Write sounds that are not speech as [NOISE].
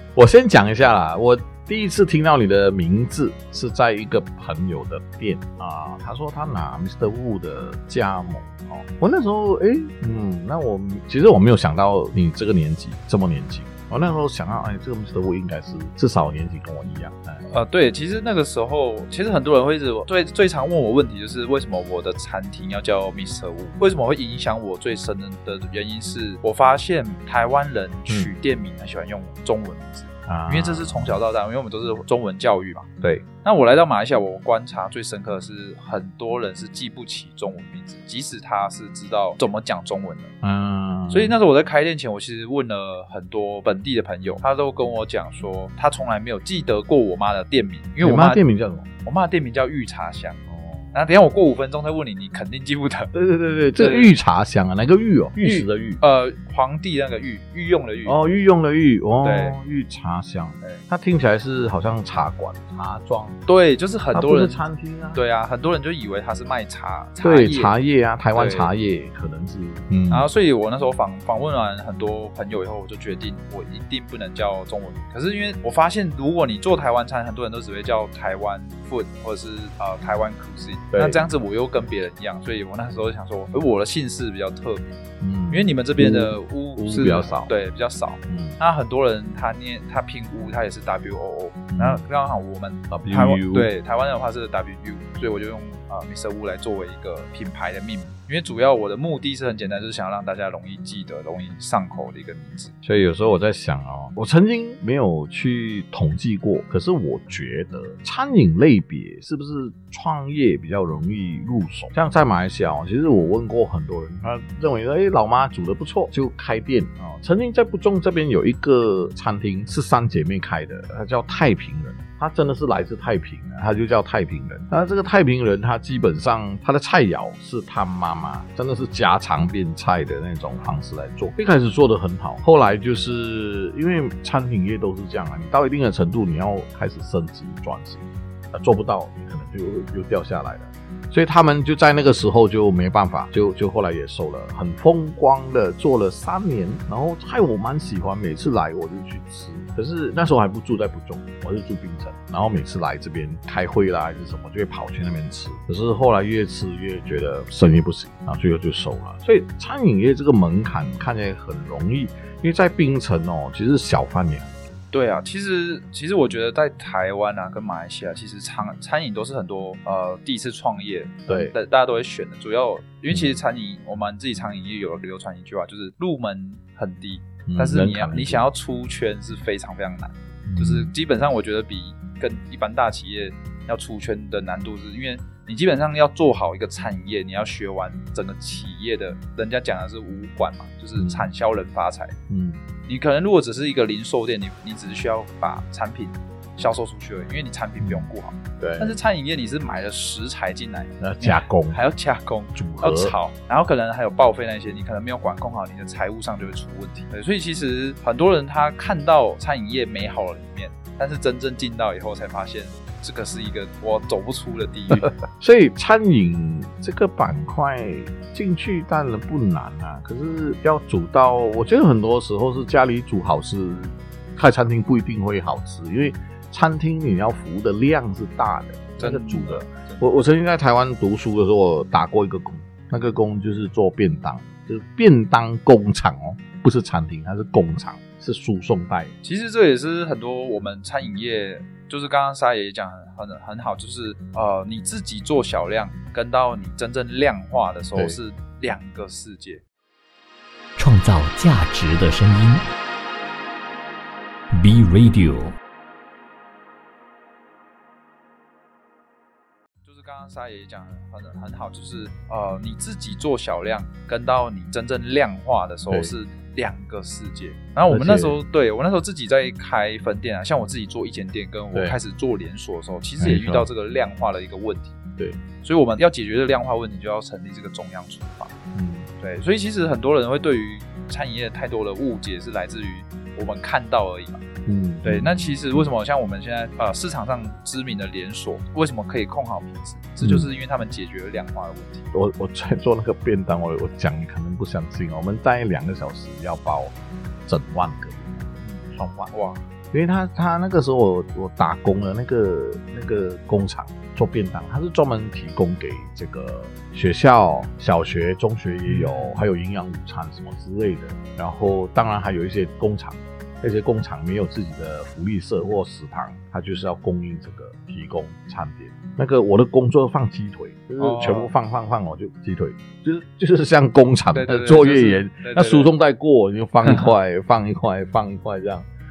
我先讲一下啦，我第一次听到你的名字是在一个朋友的店啊，他说他拿 Mr. Wu 的加盟哦，我那时候哎、嗯，那我其实我没有想到你这个年纪这么年轻，我那时候想到哎，这个 Mr. Wu 应该是至少年纪跟我一样，呃，对，其实那个时候，其实很多人会是最最常问我问题，就是为什么我的餐厅要叫 Mr. Wu？为什么会影响我最深的的原因是，我发现台湾人取店名很喜欢用中文名字，啊因为这是从小到大，因为我们都是中文教育嘛。对，那我来到马来西亚，我观察最深刻的是，很多人是记不起中文名字，即使他是知道怎么讲中文的。嗯，所以那时候我在开店前，我其实问了很多本地的朋友，他都跟我讲说，他从来没有记得过我妈的店名，因为我妈妈店名叫什么？我妈的店名叫御茶香。哦，然后等一下我过五分钟再问你，你肯定记不得。对对对对，这个御茶香啊，哪个御哦？玉石的玉。呃，皇帝那个御御用的御。哦，御用的御哦对，御茶香对，它听起来是好像茶馆、茶庄，对，就是很多人餐厅啊。对啊，很多人就以为他是卖茶茶对，茶叶啊，台湾茶叶可能是，嗯，然后，所以我那时候访访问完很多朋友以后，我就决定我一定不能叫中文名。可是因为我发现，如果你做台湾餐，很多人都只会叫台湾 food 或者是呃台湾 cuisine，对那这样子我又跟别人一样，所以我那时候想说，而我的姓氏比较特别，嗯。因为你们这边的乌乌是比较少。对，比较少。嗯。那很多人他念他拼乌，他也是 W O O，嗯。然后刚好我们 WU 台湾对台湾的话是 W U，所以我就用啊、呃 Mr. Wu 来作为一个品牌的命名，因为主要我的目的是很简单，就是想要让大家容易记得、容易上口的一个名字。所以有时候我在想哦，我曾经没有去统计过，可是我觉得餐饮类别是不是创业比较容易入手？像在马来西亚哦，其实我问过很多人，他认为，哎，老妈煮的不错，就开店哦。曾经在不中这边有一个餐厅是三姐妹开的，它叫太平人。他真的是来自太平的，他就叫太平人。那这个太平人，他基本上他的菜肴是他妈妈真的是家常便菜的那种方式来做。一开始做的很好，后来就是因为餐饮业都是这样啊，你到一定的程度，你要开始升级转型，呃，做不到，你可能就又掉下来了。所以他们就在那个时候就没办法，就就后来也收了，很风光的做了三年，然后害我蛮喜欢，每次来我就去吃。可是那时候还不住在不中，我是住槟城，然后每次来这边开会啦还是什么，就会跑去那边吃。可是后来越吃越觉得生意不行，然后最后就收了。所以餐饮业这个门槛看起来很容易，因为在槟城哦，其实小贩也很对啊，其实其实我觉得在台湾啊跟马来西亚，其实餐餐饮都是很多呃第一次创业，对大大家都会选的。主要因为其实餐饮、我们自己餐饮业有流传一句话，就是入门很低，嗯但是你要你想要出圈是非常非常难。嗯就是基本上我觉得比跟一般大企业要出圈的难度是，因为你基本上要做好一个产业，你要学完整个企业的，人家讲的是五管嘛，就是嗯产销人发财。嗯你可能如果只是一个零售店，你你只是需要把产品销售出去了，因为你产品不用顾好。对但是餐饮业你是买了食材进来，要加工还要加工、组合要炒，然后可能还有报废那些，你可能没有管控好，你的财务上就会出问题。对，所以其实很多人他看到餐饮业美好的一面，但是真正进到以后才发现，这个是一个我走不出的地狱。[LAUGHS] 所以餐饮这个板块进去当然不难啊，可是要煮到，我觉得很多时候是家里煮好吃，开餐厅不一定会好吃，因为餐厅你要服务的量是大的，这个煮的。我我曾经在台湾读书的时候，我打过一个工，那个工就是做便当，就是便当工厂哦，不是餐厅，它是工厂，是输送带。其实这也是很多我们餐饮业，就是刚刚沙爷也讲很很很好，就是呃你自己做小量，跟到你真正量化的时候是两个世界。创造价值的声音。B Radio。刚刚沙爷也讲很很很好，就是呃你自己做小量，跟到你真正量化的时候是两个世界。然后我们那时候对我那时候自己在开分店啊，像我自己做一间店，跟我对开始做连锁的时候，其实也遇到这个量化的一个问题。对，所以我们要解决这个量化问题，就要成立这个中央厨房。嗯，对，所以其实很多人会对于餐饮业太多的误解，是来自于我们看到而已嘛。嗯，对，那其实为什么像我们现在呃市场上知名的连锁，为什么可以控好品质？这就是因为他们解决了量化的问题。我我在做那个便当，我我讲你可能不相信哦，我们待两个小时要包整万个，双万哇，因为他他那个时候我我打工的那个那个工厂做便当，他是专门提供给这个学校、小学、中学也有，还有营养午餐什么之类的。然后当然还有一些工厂，那些工厂没有自己的福利社或食堂，他就是要供应这个提供餐点。那个我的工作放鸡腿，就是哦全部放放放，我就鸡腿，就是就是像工厂的作业员那输送带过你就放一 [LAUGHS] 块，放一块，放一块这样。